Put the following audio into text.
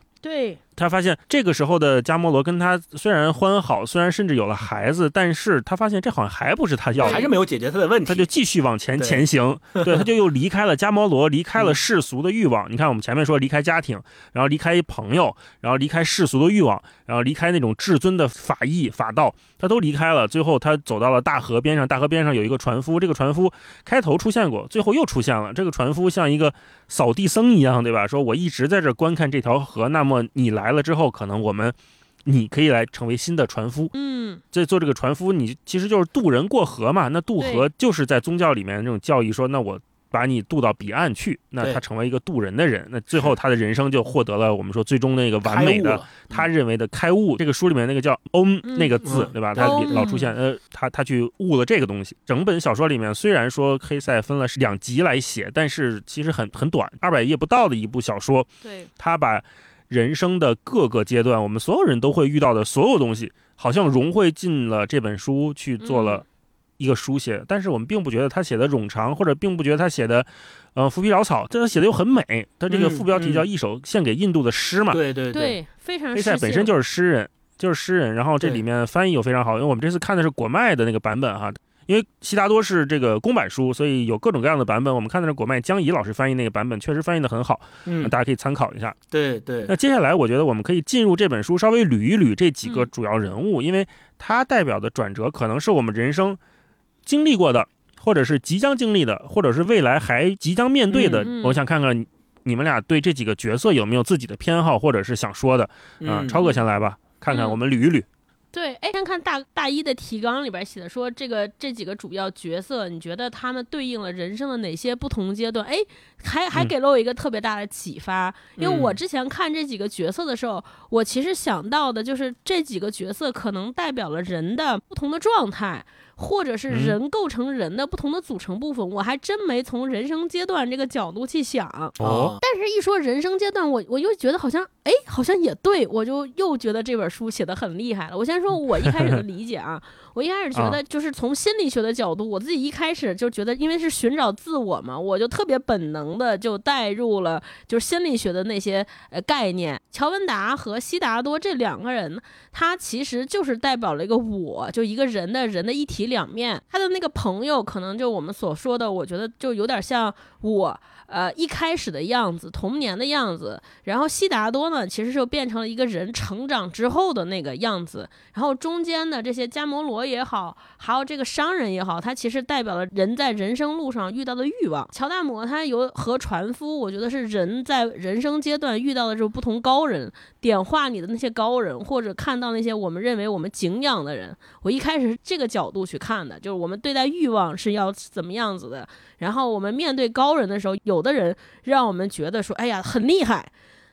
对，他发现这个时候的加摩罗跟他虽然欢好，虽然甚至有了孩子，但是他发现这好像还不是他要的，还是没有解决他的问题，他就继续往前前行，对，他就又离开了加摩罗，离开了世俗的欲望。你看，我们前面说离开家庭，然后离开朋友，然后离开世俗的欲望，然后离开那种至尊的法义法道，他都离开了。最后，他走到了大河边上，大河边上有一个船夫，这个船夫开头出现过，最后又出现了。这个船夫像一个扫地僧一样，对吧？说我一直在这观看这条河，那么你来了之后，可能我们你可以来成为新的船夫。嗯，这做这个船夫，你其实就是渡人过河嘛。那渡河就是在宗教里面那种教义说，那我把你渡到彼岸去，那他成为一个渡人的人。那最后他的人生就获得了我们说最终那个完美的他认为的开悟。这个书里面那个叫“嗡”嗯那个字嗯，对吧？他老出现，呃，他他去悟了这个东西。整本小说里面虽然说黑塞分了两集来写，但是其实很很短，二百页不到的一部小说。对，他把人生的各个阶段，我们所有人都会遇到的所有东西，好像融汇进了这本书去做嗯了一个书写。但是我们并不觉得他写的冗长，或者并不觉得他写的，呃，浮皮潦草。但他写的又很美。他这个嗯副标题叫《嗯一首献给印度的诗》嘛。对对，对，非常黑塞本身就是诗人，就是诗人。然后这里面翻译又非常好，因为我们这次看的是果麦的那个版本哈。因为悉达多是这个公版书，所以有各种各样的版本。我们看的是果麦江怡老师翻译那个版本，确实翻译的很好，嗯，大家可以参考一下。对对，那接下来，我觉得我们可以进入这本书，稍微捋一捋这几个嗯主要人物，因为它代表的转折可能是我们人生经历过的，或者是即将经历的，或者是未来还即将面对的。嗯嗯我想看看你你们俩对这几个角色有没有自己的偏好，或者是想说的啊、嗯超哥先来吧，看看嗯我们捋一捋。对，哎，先看大大一的提纲里边写的说，这个这几个主要角色，你觉得他们对应了人生的哪些不同阶段？哎，还还嗯给了我一个特别大的启发，因为我嗯之前看这几个角色的时候，我其实想到的就是这几个角色可能代表了人的不同的状态。或者是嗯人构成人的不同的组成部分，我还真没从人生阶段这个角度去想。哦，但是，一说人生阶段，我我又觉得好像，哎，好像也对，我就又觉得这本书写的很厉害了。我先说我一开始的 理解啊，我一开始觉得就是从心理学的角度，我自己一开始就觉得，因为是寻找自我嘛，我就特别本能的就带入了就是心理学的那些呃概念。乔文达和悉达多这两个人，他其实就是代表了一个我，就一个人的人的一体两面。他的那个朋友，可能就我们所说的，我觉得就有点像我。呃，一开始的样子，童年的样子，然后悉达多呢，其实就变成了一个人成长之后的那个样子，然后中间的这些加摩罗也好，还有这个商人也好，他其实代表了人在人生路上遇到的欲望。乔大摩他有和船夫，我觉得是人在人生阶段遇到的这种不同高人，点化你的那些高人，或者看到那些我们认为我们敬仰的人。我一开始是这个角度去看的，就是我们对待欲望是要怎么样子的，然后我们面对高人的时候，有的人让我们觉得说，哎呀，很厉害，